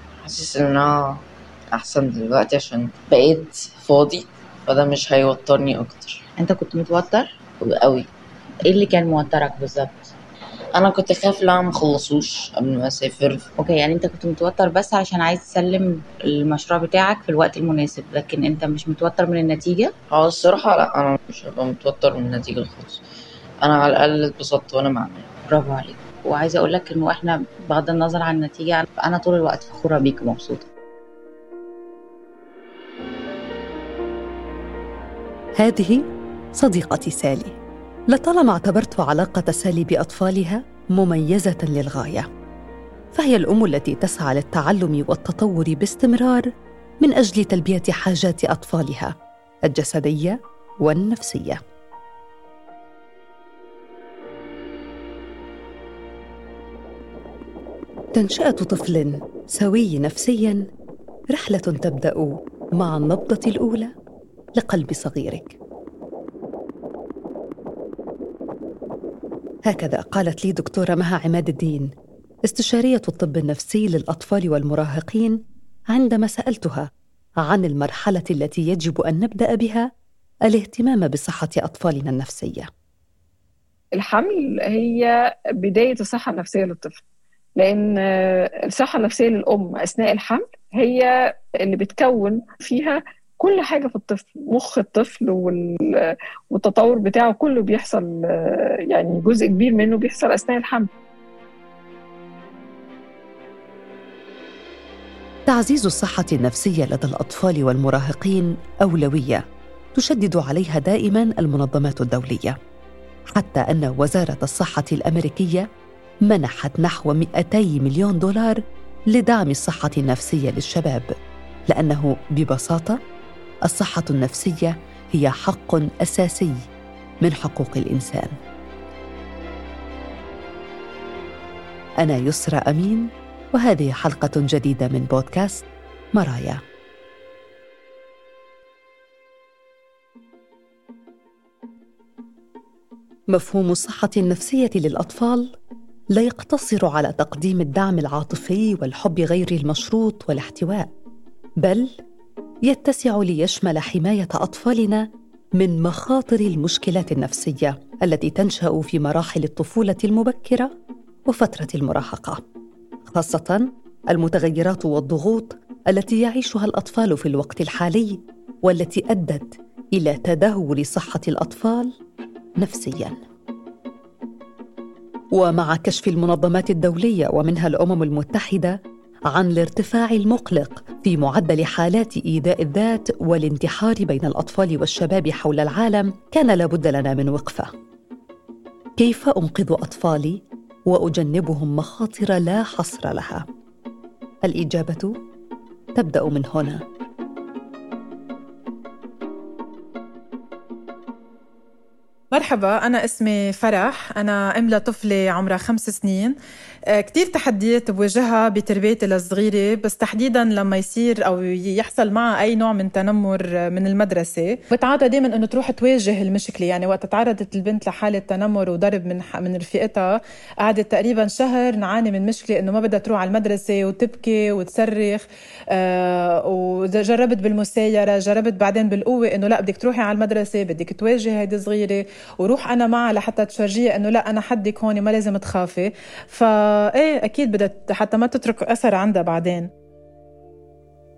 حاسس إن أنا أحسن دلوقتي عشان بقيت فاضي فده مش هيوترني أكتر. أنت كنت متوتر؟ قوي إيه اللي كان موترك بالظبط؟ أنا كنت خايف لا ما اخلصوش قبل ما أسافر. أوكي يعني أنت كنت متوتر بس عشان عايز تسلم المشروع بتاعك في الوقت المناسب لكن أنت مش متوتر من النتيجة؟ آه الصراحة لا أنا مش هبقى متوتر من النتيجة خالص. أنا على الأقل اتبسطت وأنا معمل برافو عليك. وعايزة أقول لك إنه إحنا بغض النظر عن النتيجة أنا طول الوقت فخورة بيك ومبسوطة. هذه صديقتي سالي. لطالما اعتبرت علاقة سالي بأطفالها مميزة للغاية فهي الأم التي تسعى للتعلم والتطور باستمرار من أجل تلبية حاجات أطفالها الجسدية والنفسية. تنشأة طفل سوي نفسيا رحلة تبدأ مع النبضة الأولى لقلب صغيرك. هكذا قالت لي دكتورة مها عماد الدين استشارية الطب النفسي للأطفال والمراهقين عندما سألتها عن المرحلة التي يجب أن نبدأ بها الاهتمام بصحة أطفالنا النفسية. الحمل هي بداية الصحة النفسية للطفل. لأن الصحة النفسية للأم أثناء الحمل هي اللي بتكون فيها كل حاجة في الطفل مخ الطفل والتطور بتاعه كله بيحصل يعني جزء كبير منه بيحصل أثناء الحمل. تعزيز الصحة النفسية لدى الأطفال والمراهقين أولوية تشدد عليها دائما المنظمات الدولية حتى أن وزارة الصحة الأمريكية منحت نحو 200 مليون دولار لدعم الصحة النفسية للشباب لأنه ببساطة الصحة النفسية هي حق أساسي من حقوق الإنسان. أنا يسرى أمين وهذه حلقة جديدة من بودكاست مرايا. مفهوم الصحة النفسية للأطفال لا يقتصر على تقديم الدعم العاطفي والحب غير المشروط والاحتواء بل يتسع ليشمل حماية أطفالنا من مخاطر المشكلات النفسية التي تنشأ في مراحل الطفولة المبكرة وفترة المراهقة خاصة المتغيرات والضغوط التي يعيشها الأطفال في الوقت الحالي والتي أدت إلى تدهور صحة الأطفال نفسيا. ومع كشف المنظمات الدولية ومنها الأمم المتحدة عن الارتفاع المقلق في معدل حالات إيذاء الذات والانتحار بين الأطفال والشباب حول العالم كان لابد لنا من وقفة. كيف أنقذ أطفالي وأجنبهم مخاطر لا حصر لها؟ الإجابة تبدأ من هنا. مرحبا أنا اسمي فرح أنا أم لطفلة عمرها خمس سنين. آه، كتير تحديات بواجهها بتربيتي الصغيرة بس تحديدا لما يصير أو يحصل معها أي نوع من تنمر من المدرسة. بتعاطى دايما أنه تروح تواجه المشكلة يعني وقت تعرضت البنت لحالة تنمر وضرب من من رفيقتها قعدت تقريبا شهر نعاني من مشكلة أنه ما بدها تروح على المدرسة وتبكي وتصرخ آه وجربت بالمسايرة جربت بعدين بالقوة أنه لا بدك تروحي على المدرسة بدك تواجهي هيدي صغيرة. وروح أنا معها لحتى تفرجيها أنه لا أنا حدك هون ما لازم تخافي. ف إيه أكيد بدها حتى ما تترك أثر عندها بعدين.